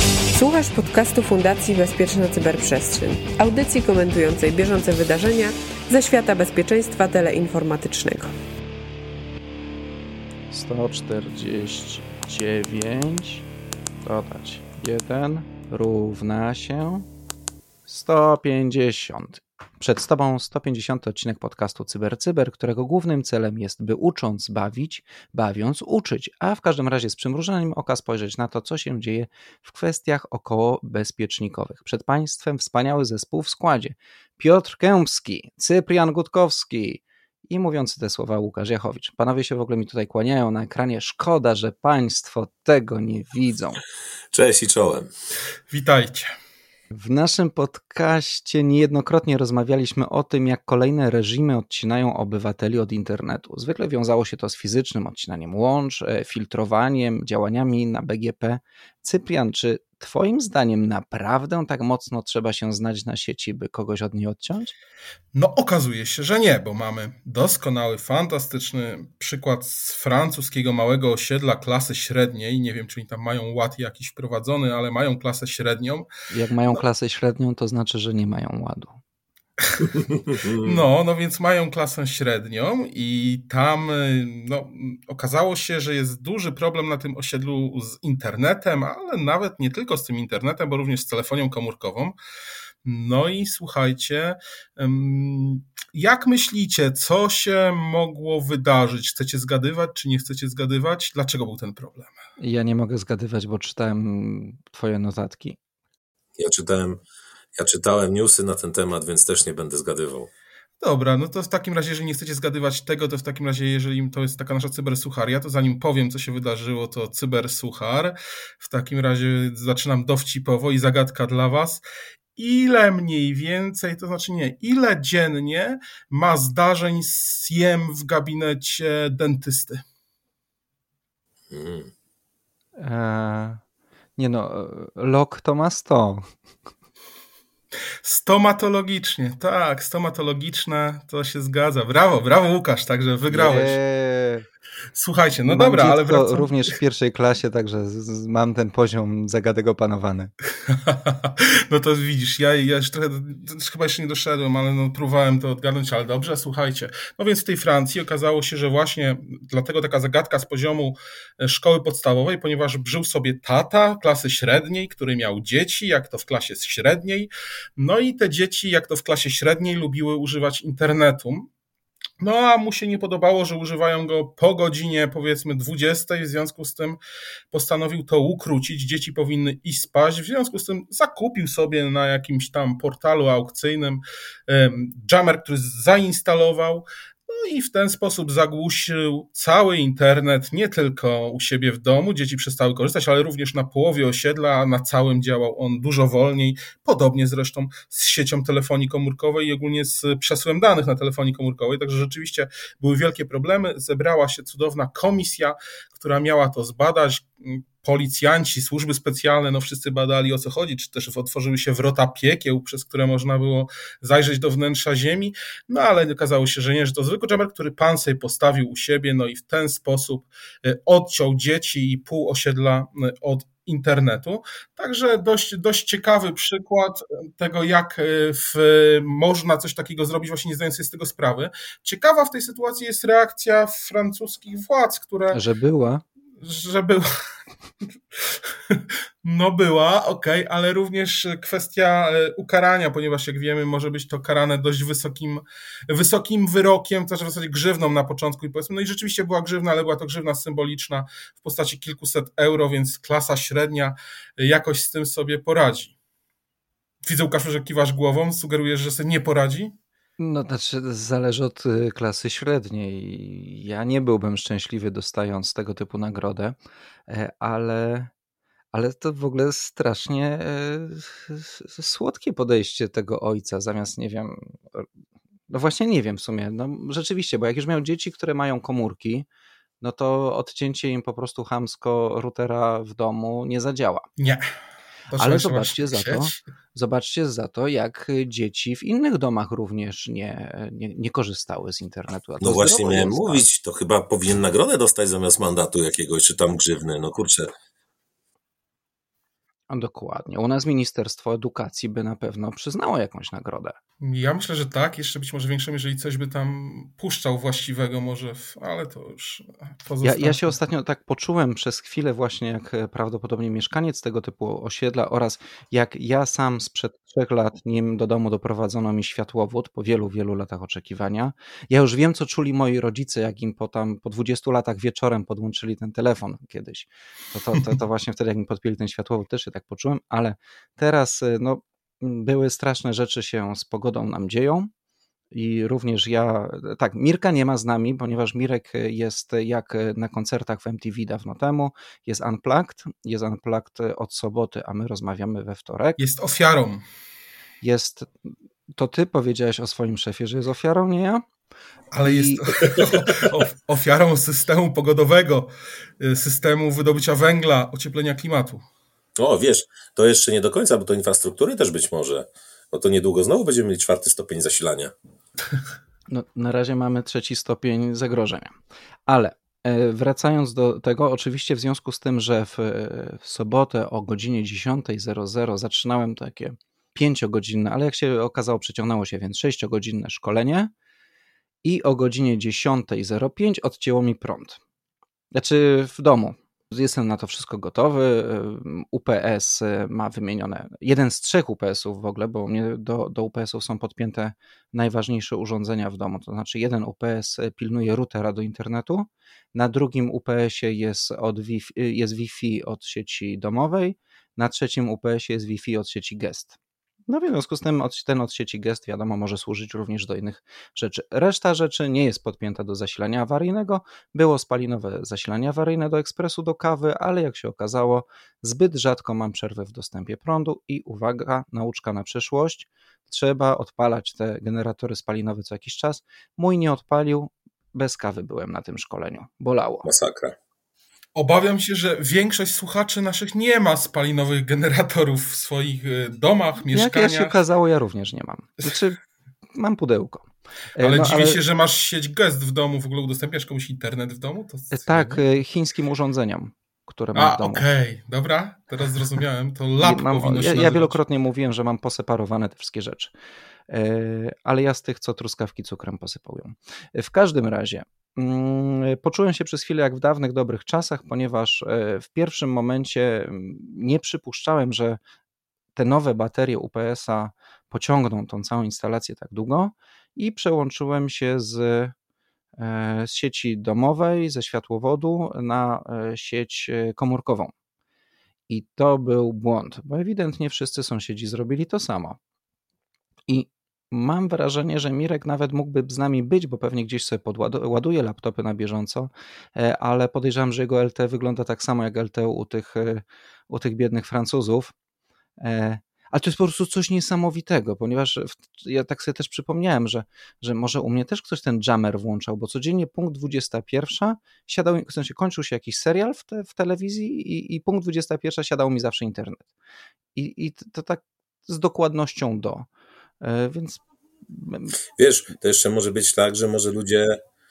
Słuchasz podcastu Fundacji Bezpieczna Cyberprzestrzeń, audycji komentującej bieżące wydarzenia ze świata bezpieczeństwa teleinformatycznego. 149 dodać 1 równa się 150. Przed Tobą 150 odcinek podcastu CyberCyber, Cyber, którego głównym celem jest, by ucząc bawić, bawiąc uczyć, a w każdym razie z przymrużeniem oka spojrzeć na to, co się dzieje w kwestiach około bezpiecznikowych. Przed Państwem wspaniały zespół w składzie. Piotr Kępski, Cyprian Gutkowski i mówiący te słowa Łukasz Jachowicz. Panowie się w ogóle mi tutaj kłaniają na ekranie. Szkoda, że Państwo tego nie widzą. Cześć i czołem. Witajcie. W naszym podcaście niejednokrotnie rozmawialiśmy o tym, jak kolejne reżimy odcinają obywateli od internetu. Zwykle wiązało się to z fizycznym odcinaniem łącz, e, filtrowaniem, działaniami na BGP. Cyprian, czy Twoim zdaniem naprawdę tak mocno trzeba się znać na sieci, by kogoś od niej odciąć? No, okazuje się, że nie, bo mamy doskonały, fantastyczny przykład z francuskiego małego osiedla klasy średniej. Nie wiem, czy oni tam mają ład jakiś wprowadzony, ale mają klasę średnią. Jak mają no. klasę średnią, to znaczy, że nie mają ładu. No, no więc mają klasę średnią i tam no, okazało się, że jest duży problem na tym osiedlu z internetem, ale nawet nie tylko z tym internetem, bo również z telefonią komórkową. No i słuchajcie, jak myślicie, co się mogło wydarzyć? Chcecie zgadywać, czy nie chcecie zgadywać? Dlaczego był ten problem? Ja nie mogę zgadywać, bo czytałem Twoje notatki. Ja czytałem ja czytałem newsy na ten temat, więc też nie będę zgadywał. Dobra, no to w takim razie, jeżeli nie chcecie zgadywać tego, to w takim razie, jeżeli to jest taka nasza cybersucharia, to zanim powiem, co się wydarzyło, to cybersuchar. W takim razie zaczynam dowcipowo i zagadka dla was. Ile mniej więcej, to znaczy nie, ile dziennie ma zdarzeń z SIEM w gabinecie dentysty? Hmm. Eee, nie no, lok to ma 100. Stomatologicznie, tak, stomatologiczne, to się zgadza. Brawo, brawo Łukasz, także wygrałeś. Słuchajcie, no mam dobra, ale wracam. również w pierwszej klasie, także z, z, mam ten poziom zagadek opanowany. no to widzisz, ja, ja już trochę, chyba jeszcze nie doszedłem, ale no, próbowałem to odgadnąć, ale dobrze, słuchajcie. No więc w tej Francji okazało się, że właśnie dlatego taka zagadka z poziomu e, szkoły podstawowej, ponieważ żył sobie tata klasy średniej, który miał dzieci, jak to w klasie średniej, no i te dzieci, jak to w klasie średniej, lubiły używać internetu. No a mu się nie podobało, że używają go po godzinie powiedzmy 20, w związku z tym postanowił to ukrócić. Dzieci powinny iść spać, w związku z tym zakupił sobie na jakimś tam portalu aukcyjnym jammer, który zainstalował, no i w ten sposób zagłusił cały internet, nie tylko u siebie w domu, dzieci przestały korzystać, ale również na połowie osiedla, na całym działał on dużo wolniej, podobnie zresztą z siecią telefonii komórkowej i ogólnie z przesyłem danych na telefonii komórkowej, także rzeczywiście były wielkie problemy. Zebrała się cudowna komisja, która miała to zbadać policjanci, służby specjalne, no wszyscy badali o co chodzi, czy też otworzyły się wrota piekieł, przez które można było zajrzeć do wnętrza ziemi, no ale okazało się, że nie, że to zwykły jammer, który pan sobie postawił u siebie, no i w ten sposób e, odciął dzieci i pół osiedla e, od internetu. Także dość, dość ciekawy przykład tego, jak e, w, można coś takiego zrobić, właśnie nie zdając sobie z tego sprawy. Ciekawa w tej sytuacji jest reakcja francuskich władz, które. Że była że była. No była, okej, okay, ale również kwestia e, ukarania, ponieważ jak wiemy, może być to karane dość wysokim, wysokim wyrokiem, też w zasadzie grzywną na początku i powiedzmy, no i rzeczywiście była grzywna, ale była to grzywna symboliczna w postaci kilkuset euro, więc klasa średnia jakoś z tym sobie poradzi. Widzę, Łukaszu, że kiwasz głową, sugerujesz, że sobie nie poradzi? No, znaczy, zależy od y, klasy średniej. Ja nie byłbym szczęśliwy dostając tego typu nagrodę, e, ale, ale to w ogóle strasznie e, słodkie podejście tego ojca, zamiast, nie wiem, no właśnie nie wiem w sumie, no rzeczywiście, bo jak już miał dzieci, które mają komórki, no to odcięcie im po prostu hamsko routera w domu nie zadziała. Nie. Ale zobaczcie za to, zobaczcie za to, jak dzieci w innych domach również nie, nie, nie korzystały z internetu. no właśnie miałem mówić, to chyba powinien nagrodę dostać zamiast mandatu jakiegoś, czy tam grzywny, no kurczę. Dokładnie. U nas Ministerstwo Edukacji by na pewno przyznało jakąś nagrodę. Ja myślę, że tak. Jeszcze być może większą, jeżeli coś by tam puszczał właściwego, może, w, ale to już ja, ja się ostatnio tak poczułem przez chwilę, właśnie jak e, prawdopodobnie mieszkaniec tego typu osiedla, oraz jak ja sam sprzed trzech lat, nim do domu doprowadzono mi światłowód po wielu, wielu latach oczekiwania. Ja już wiem, co czuli moi rodzice, jak im po tam po 20 latach wieczorem podłączyli ten telefon kiedyś. To, to, to, to właśnie wtedy, jak mi podpięli ten światłowód, też się tak poczułem, ale teraz y, no, były straszne rzeczy się z pogodą nam dzieją. I również ja, tak, Mirka nie ma z nami, ponieważ Mirek jest jak na koncertach w MTV dawno temu, jest unplugged, jest unplugged od soboty, a my rozmawiamy we wtorek. Jest ofiarą. Jest, to ty powiedziałeś o swoim szefie, że jest ofiarą, nie ja? Ale I... jest ofiarą systemu pogodowego, y, systemu wydobycia węgla, ocieplenia klimatu. O, wiesz, to jeszcze nie do końca, bo to infrastruktury też być może. No to niedługo znowu będziemy mieli czwarty stopień zasilania. No, na razie mamy trzeci stopień zagrożenia. Ale e, wracając do tego, oczywiście w związku z tym, że w, w sobotę o godzinie 10.00 zaczynałem takie pięciogodzinne, ale jak się okazało, przeciągnęło się więc sześciogodzinne szkolenie i o godzinie 10.05 odcięło mi prąd. Znaczy w domu, Jestem na to wszystko gotowy. UPS ma wymienione, jeden z trzech UPS-ów w ogóle, bo do, do UPS-ów są podpięte najważniejsze urządzenia w domu. To znaczy, jeden UPS pilnuje routera do internetu, na drugim UPS-ie jest, od Wi-Fi, jest Wi-Fi od sieci domowej, na trzecim UPS-ie jest Wi-Fi od sieci Guest. No w związku z tym ten od sieci gest, wiadomo, może służyć również do innych rzeczy. Reszta rzeczy nie jest podpięta do zasilania awaryjnego. Było spalinowe zasilanie awaryjne do ekspresu do kawy, ale jak się okazało, zbyt rzadko mam przerwę w dostępie prądu i uwaga, nauczka na przyszłość. Trzeba odpalać te generatory spalinowe co jakiś czas. Mój nie odpalił, bez kawy byłem na tym szkoleniu. Bolało. Masakra. Obawiam się, że większość słuchaczy naszych nie ma spalinowych generatorów w swoich e, domach, mieszkaniach. Jak się okazało, ja również nie mam. Znaczy, mam pudełko. E, ale no, dziwię ale... się, że masz sieć gest w domu, w ogóle udostępniasz komuś internet w domu? To e, tak, chińskim urządzeniom, które mam A, w domu. okej, okay. dobra, teraz zrozumiałem, to lab mam, powinno się Ja, ja wielokrotnie mówiłem, że mam poseparowane te wszystkie rzeczy, ale ja z tych, co truskawki cukrem posypują. W każdym razie, poczułem się przez chwilę jak w dawnych dobrych czasach, ponieważ e, w pierwszym momencie mm, nie przypuszczałem, że te nowe baterie UPS-a pociągną tą całą instalację tak długo i przełączyłem się z, e, z sieci domowej, ze światłowodu na e, sieć komórkową. I to był błąd, bo ewidentnie wszyscy sąsiedzi zrobili to samo. I mam wrażenie, że Mirek nawet mógłby z nami być, bo pewnie gdzieś sobie podładuje laptopy na bieżąco, e, ale podejrzewam, że jego LT wygląda tak samo jak LT u tych, e, u tych biednych Francuzów. E, ale to jest po prostu coś niesamowitego, ponieważ ja tak sobie też przypomniałem, że, że może u mnie też ktoś ten jammer włączał, bo codziennie punkt 21 siadał, w sensie kończył się jakiś serial w, te, w telewizji i, i punkt 21 siadał mi zawsze internet. I, i to tak z dokładnością do. E, więc. Wiesz, to jeszcze może być tak, że może ludzie.